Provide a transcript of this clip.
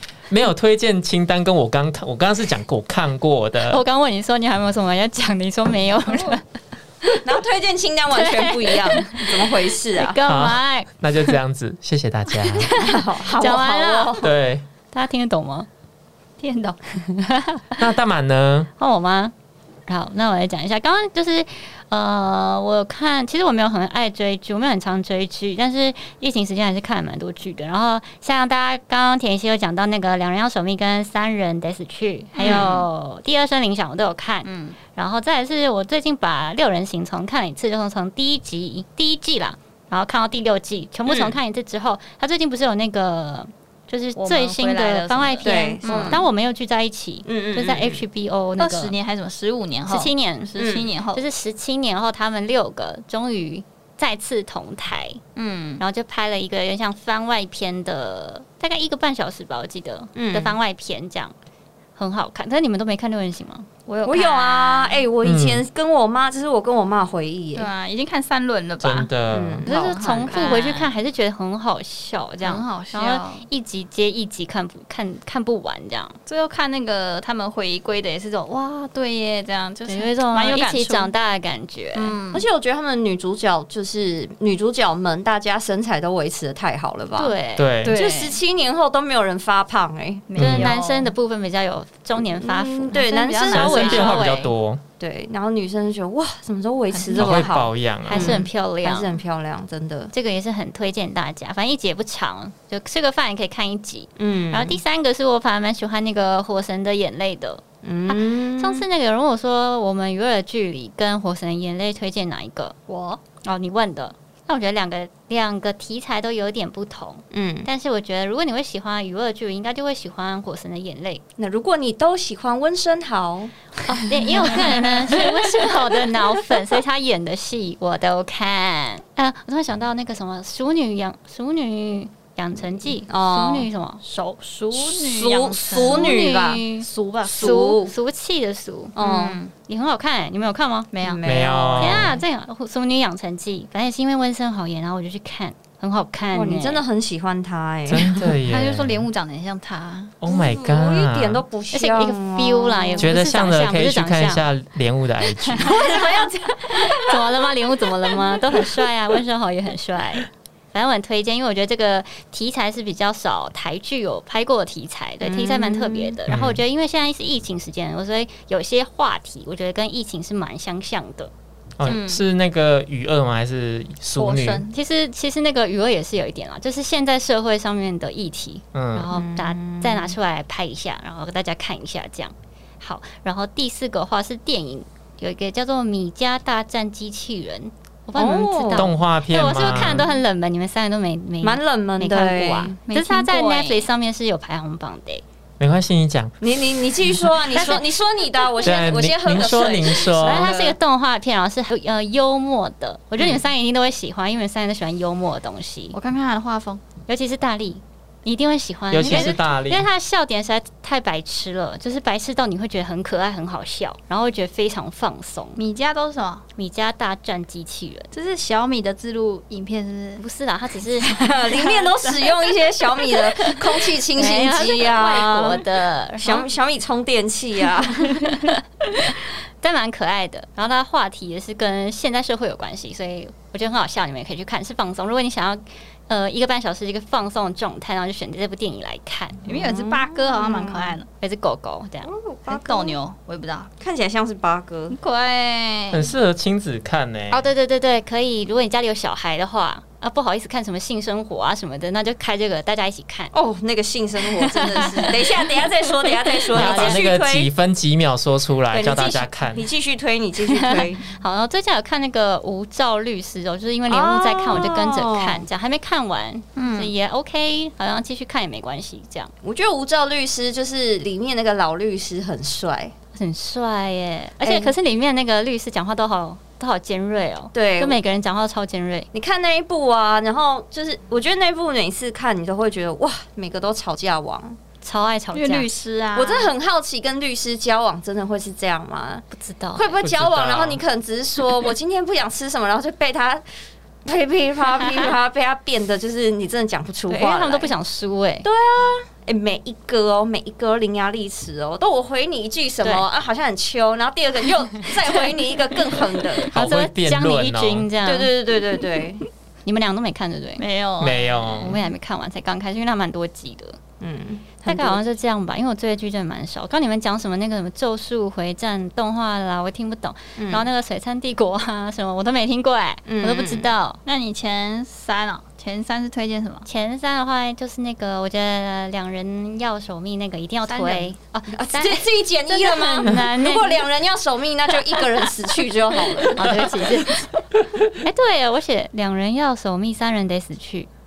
没有推荐清单，跟我刚看，我刚刚是讲过我看过我的，刚问你说你还有没有什么要讲，你说没有了， 然后推荐清单完全不一样，怎么回事啊？干嘛？那就这样子，谢谢大家。好好 讲完了好哦对，大家听得懂吗？听得哦懂。那大满呢？换我吗？好，那我来讲一下。刚刚就是，呃，我有看，其实我没有很爱追剧，我没有很常追剧，但是疫情时间还是看了蛮多剧的。然后像大家刚刚田一希有讲到那个《两人要守密》跟《三人得死去》，还有《第二声铃响》，我都有看。嗯，然后再来是我最近把《六人行》重看了一次，就是从第一集第一季啦，然后看到第六季，全部重看一次之后，他最近不是有那个就是最新嗯我们回来了的什么的番外对篇，是嗯当我们又聚在一起，嗯就是在 HBO 那二个十年还是什么十五年后，十七年，嗯十七年后就，是十七年后，他们六个终于再次同台，嗯然后就拍了一个有点像番外篇的，大概一个半小时吧，我记得、嗯的番外篇，这样很好看。但是你们都没看《六人行》吗？我有我有啊，看哎、我以前跟我妈，这是我跟我妈的回忆、嗯对哎，啊，已经看三轮了吧真？的，嗯可是就重复回去好好看，还是觉得很好笑，这样哎很好笑然后一集接一集看不看看不完，这样最后看那个他们回归的也是这种哇，对耶，这样就对是有一种蛮有一感起触长，大的感觉。嗯而，且我觉得他们女主角就是女主角们，大家身材都维持的太好了吧？，对，对对就十七年后都没有人发胖哎、没就有是男生的部分比较有中年发福，嗯对男生比较男稍生微变化稍比较微多，对，然后女生就觉得哇，什么时候维持这好么会好，保养啊还。嗯是很漂亮，还是很漂亮，真的。这个也是很推荐大家，反正一集也不长，就吃个饭也可以看一集。嗯然后第三个是我反而蛮喜欢那个《火神的眼泪》的。嗯上次那个有人问我说，我们娱乐的距离跟《火神的眼泪》推荐哪一个？我哦，你问的。那我觉得两个两个题材都有点不同，嗯，但是我觉得如果你会喜欢娱乐的距离，应该就会喜欢《火神的眼泪那如果你都喜欢温升豪，》哦。 对，因为我个人呢是温世豪的脑粉，所以他演的戏我都看。 呃，我突然想到那个什么《熟女养熟女养成记》哦熟女什么？熟熟熟女养成熟女吧俗吧啊俗俗气的俗，嗯，嗯，也很好看、欸，你们有看吗？没有。没有天啊，这个《熟女养成记》，反正也是因为温升好演，然后我就去看，很好看、哇，欸。你真的很喜欢他哎、真的耶！他就说莲雾长得很像他， ，Oh my 我 god，一点都不啊而且像、嗯啊一个 feel 啦，也不觉得是像长的相，不可以是去长看一相。下莲雾的 IG。 怎么了吗？莲雾怎么了吗？都很帅啊，温升好也很帅。反正我很推荐，因为我觉得这个题材是比较少台剧有拍过的题材，对，题材蛮特别的。然后我觉得，因为现在是疫情时间，我所以有些话题，我觉得跟疫情是蛮相像的。哦，是那个雨二吗？还是淑火女？神其实其实那个娱乐也是有一点啦，就是现在社会上面的议题，然嗯，后拿、再拿出来拍一下，然后给大家看一下这样。好，然后第四个话是电影，有一个叫做《米家大战机器人》，我不知道你们知哦道。动画对，片吗？我是不是看的都很冷门？你们三个都没没蛮冷门没的、看欸过啊？没但是它在听过欸 Netflix 上面是有排行榜的欸、没关系，你讲。你你你继续说 啊！你说你说你的啊，我对，先我您先喝您个说水您。说反，正它是一个动画片，然后是很呃幽默的。我觉得你们三个一定都会喜欢，因为你们三个都喜欢幽默的东西我，看看他的画风，尤其是大力，你一定会喜欢，尤因其为是大力因为，他的笑点实在太白痴了，就是白痴到你会觉得很可爱、很好笑，然后会觉得非常放松。米家都是什么？米家大战机器人这是小米的自录影片，是不是？不是啦，他只是 里面都使用一些小米的空气清 新机啊，外国的，小小米充电器啊，但蛮可爱的。然后他的话题也是跟现代社会有关系，所以我觉得很好笑，你们也可以去看，是放松。如果你想要呃一个半小时一个放松的状态，然后就选择这部电影来 看。里面有一只八哥，好像蛮可爱的，有一只狗狗这样，还是斗牛，我也不知道，看起来像是八哥很，可爱。欸很适合亲子看呢、哦，对对对对，可以。如果你家里有小孩的话，啊，不好意思看什么性生活啊什么的，那就开这个，大家一起看。哦，那个性生活真 的是，等一下，等一下再说，等一下再说，你要把你继那续个几推，分几秒说出来，对叫你继大续家看。你继续推，你继续推。 好，然后最近有看那个《无照律师》哦，就是因为莲雾在看，我就跟着看哦，这样还没看完，嗯，也 OK，好像继续看也没关系，这样我觉得吴照律师就是里面那个老律师很帅，很帅耶。而且哎可是里面那个律师讲话都好都好尖锐哦，对就每个人讲话都超尖锐。你看那一部啊，然后就是我觉得那一部每次看你都会觉得哇，每个都吵架王。超爱吵因为架，律师啊，我真的很好奇，跟律师交往真的会是这样吗？哦不知道会不会交不知道往，然后你可能只是说我今天不想吃什么，然后就被他噼噼啪噼啪被他变得就是你真的讲不出对，话因为来，他们都不想输哎、哎、每一个哦，每一个伶牙俐齿哦，都我回你一句什么对啊，好像很秋，然后第二个又再回你一个更狠 的，然好后就会会辩将论你一军哦，这样。对对对对对对，你们俩都没看对不对？没有啊没我有们也还没看完，才刚开始，因为它蛮多集的，嗯，大很概多好像就这样吧。因为我追的剧真的蛮少，刚你们讲什么那个什么《咒术回战》动画啦，我听不懂。嗯然后那个《水餐帝国》啊什么，我都没听过哎、嗯我都不知道。那你前三哦，前三是推荐什么？前三的话就是那个，我觉得两人要守密那个一定要三人推哦，啊，三这这一减一了吗？ 很难欸如果两人要守密，那就一个人死去就好了。 哦，对不起，对不起。哎、对耶，我写两人要守密，三人得死去。